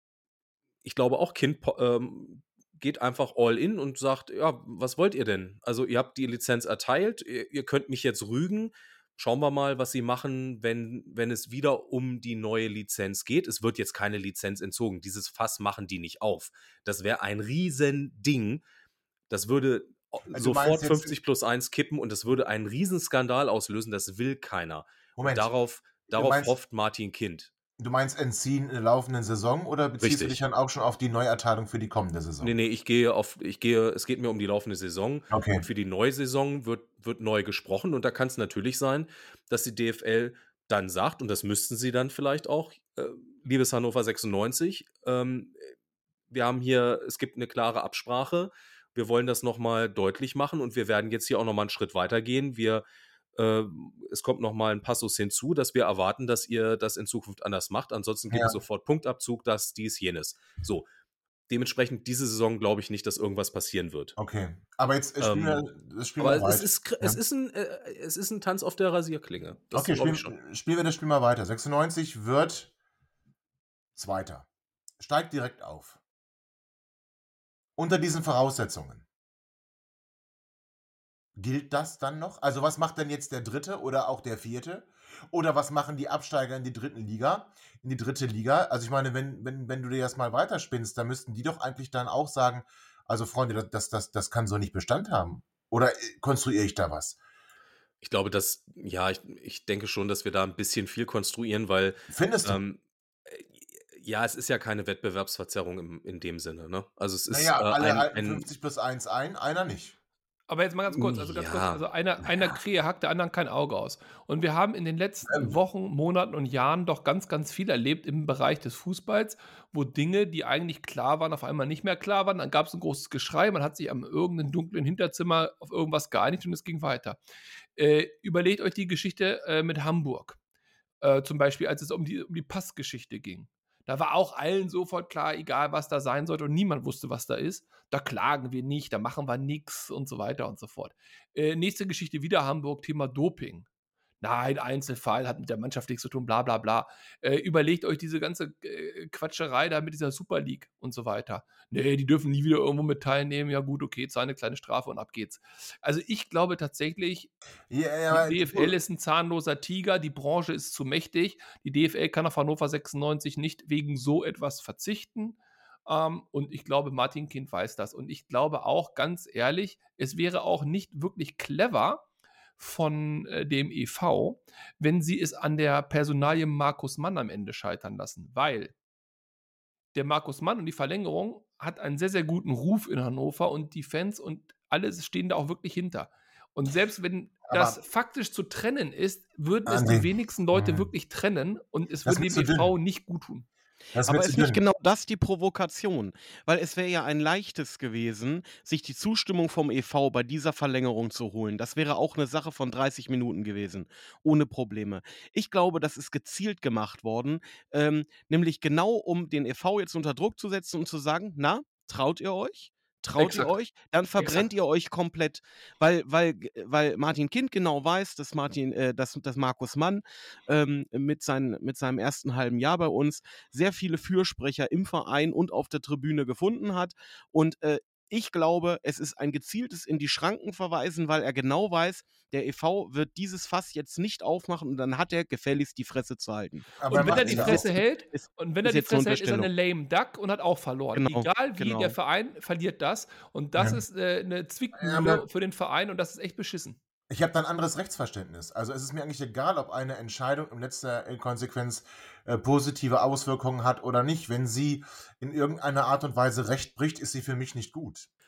ich glaube auch, Kind ähm, geht einfach all in und sagt, ja, was wollt ihr denn? Also ihr habt die Lizenz erteilt, ihr, ihr könnt mich jetzt rügen. Schauen wir mal, was sie machen, wenn, wenn es wieder um die neue Lizenz geht. Es wird jetzt keine Lizenz entzogen. Dieses Fass machen die nicht auf. Das wäre ein Riesending. Das würde also sofort 50 plus 1 kippen und das würde einen Riesenskandal auslösen. Das will keiner. Moment. Und darauf, darauf meinst, hofft Martin Kind. Du meinst entziehen in der laufenden Saison oder beziehst Richtig. du dich dann auch schon auf die Neuerteilung für die kommende Saison? Nee, nee, ich gehe auf, ich gehe, es geht mir um die laufende Saison. Okay. Und für die neue Saison wird, wird neu gesprochen. Und da kann es natürlich sein, dass die DFL dann sagt, und das müssten sie dann vielleicht auch, äh, liebes Hannover 96, ähm, wir haben hier, es gibt eine klare Absprache. Wir wollen das nochmal deutlich machen und wir werden jetzt hier auch nochmal einen Schritt weitergehen. Wir, äh, es kommt nochmal ein Passus hinzu, dass wir erwarten, dass ihr das in Zukunft anders macht. Ansonsten gibt Ja. es sofort Punktabzug, das, dies, jenes. So. Dementsprechend diese Saison glaube ich nicht, dass irgendwas passieren wird. Okay. Aber jetzt spielen Ähm, wir das Spiel Aber mal es weiter. ist, kr- es, Ja. ist ein, äh, es ist ein Tanz auf der Rasierklinge. Das okay, spielen, spielen wir das Spiel mal weiter. 96 wird Zweiter. Steigt direkt auf. Unter diesen Voraussetzungen. Gilt das dann noch? Also was macht denn jetzt der dritte oder auch der vierte? Oder was machen die Absteiger in die dritten Liga, in die dritte Liga? Also ich meine, wenn, wenn, wenn du dir das mal weiterspinnst, dann müssten die doch eigentlich dann auch sagen, also Freunde, das, das, das, das kann so nicht Bestand haben. Oder äh, konstruiere ich da was? Ich glaube, dass, ja, ich, ich denke schon, dass wir da ein bisschen viel konstruieren, weil Findest du? ähm, äh, ja, es ist ja keine Wettbewerbsverzerrung im, in dem Sinne, ne? Also es ist naja, äh, alle ein, halten ein 50 plus 1 ein, einer nicht. Aber jetzt mal ganz kurz, also ganz Ja. kurz, also einer, einer Krähe hackt der anderen kein Auge aus. Und wir haben in den letzten. Wochen, Monaten und Jahren doch ganz, ganz viel erlebt im Bereich des Fußballs, wo Dinge, die eigentlich klar waren, auf einmal nicht mehr klar waren. Dann gab es ein großes Geschrei, man hat sich am irgendeinem dunklen Hinterzimmer auf irgendwas geeinigt und es ging weiter. Äh, überlegt euch die Geschichte äh, mit Hamburg. Äh, zum Beispiel, als es um die, um die Passgeschichte ging. Da war auch allen sofort klar, egal was da sein sollte und niemand wusste, was da ist. Da klagen wir nicht, da machen wir nichts und so weiter und so fort. Äh, nächste Geschichte wieder Hamburg, Thema Doping. Nein, Einzelfall hat mit der Mannschaft nichts zu tun, bla bla bla. Äh, überlegt euch diese ganze äh, Quatscherei da mit dieser Super League und so weiter. Nee, die dürfen nie wieder irgendwo mit teilnehmen. Ja, gut, okay, zahl eine kleine Strafe und ab geht's. Also ich glaube tatsächlich, ja, die DFL ist ein zahnloser Tiger, die Branche ist zu mächtig. Die DFL kann auf Hannover 96 nicht wegen so etwas verzichten. Ähm, und ich glaube, Martin Kind weiß das. Und ich glaube auch, ganz ehrlich, es wäre auch nicht wirklich clever von äh, dem EV, wenn sie es an der Personalie Markus Mann am Ende scheitern lassen. Weil der Markus Mann und die Verlängerung hat einen sehr, sehr guten Ruf in Hannover und die Fans und alle stehen da auch wirklich hinter. Und selbst wenn Aber- das faktisch zu trennen ist, würden es die wenigsten Leute Mhm. wirklich trennen und es würde dem. EV nicht gut tun. Das Aber ist nicht genau das die Provokation? Weil es wäre ja ein leichtes gewesen, sich die Zustimmung vom EV bei dieser Verlängerung zu holen. Das wäre auch eine Sache von 30 Minuten gewesen, ohne Probleme. Ich glaube, das ist gezielt gemacht worden, ähm, nämlich genau um den EV jetzt unter Druck zu setzen und zu sagen, na, traut ihr euch? Traut Exakt. ihr euch? Dann verbrennt ihr euch komplett, weil, weil, weil Martin Kind genau weiß, dass Martin, äh, dass, dass Markus Mann ähm, mit, seinen, mit seinem ersten halben Jahr bei uns sehr viele Fürsprecher im Verein und auf der Tribüne gefunden hat. Und äh, ich glaube, es ist ein gezieltes in die Schranken verweisen, weil er genau weiß, der EV wird dieses Fass jetzt nicht aufmachen und dann hat er gefälligst die Fresse zu halten. Aber und wenn er die Fresse auch. hält, Ist- und wenn er die Fresse hält, ist er eine lame Duck und hat auch verloren. Genau, Egal wie, genau. der Verein verliert das. Und das Ja. ist äh, eine Zwickmühle Ja, für den Verein und das ist echt beschissen. Ich habe da ein anderes Rechtsverständnis. Also es ist mir eigentlich egal, ob eine Entscheidung in letzter Konsequenz äh, positive Auswirkungen hat oder nicht. Wenn sie in irgendeiner Art und Weise Recht bricht, ist sie für mich nicht gut.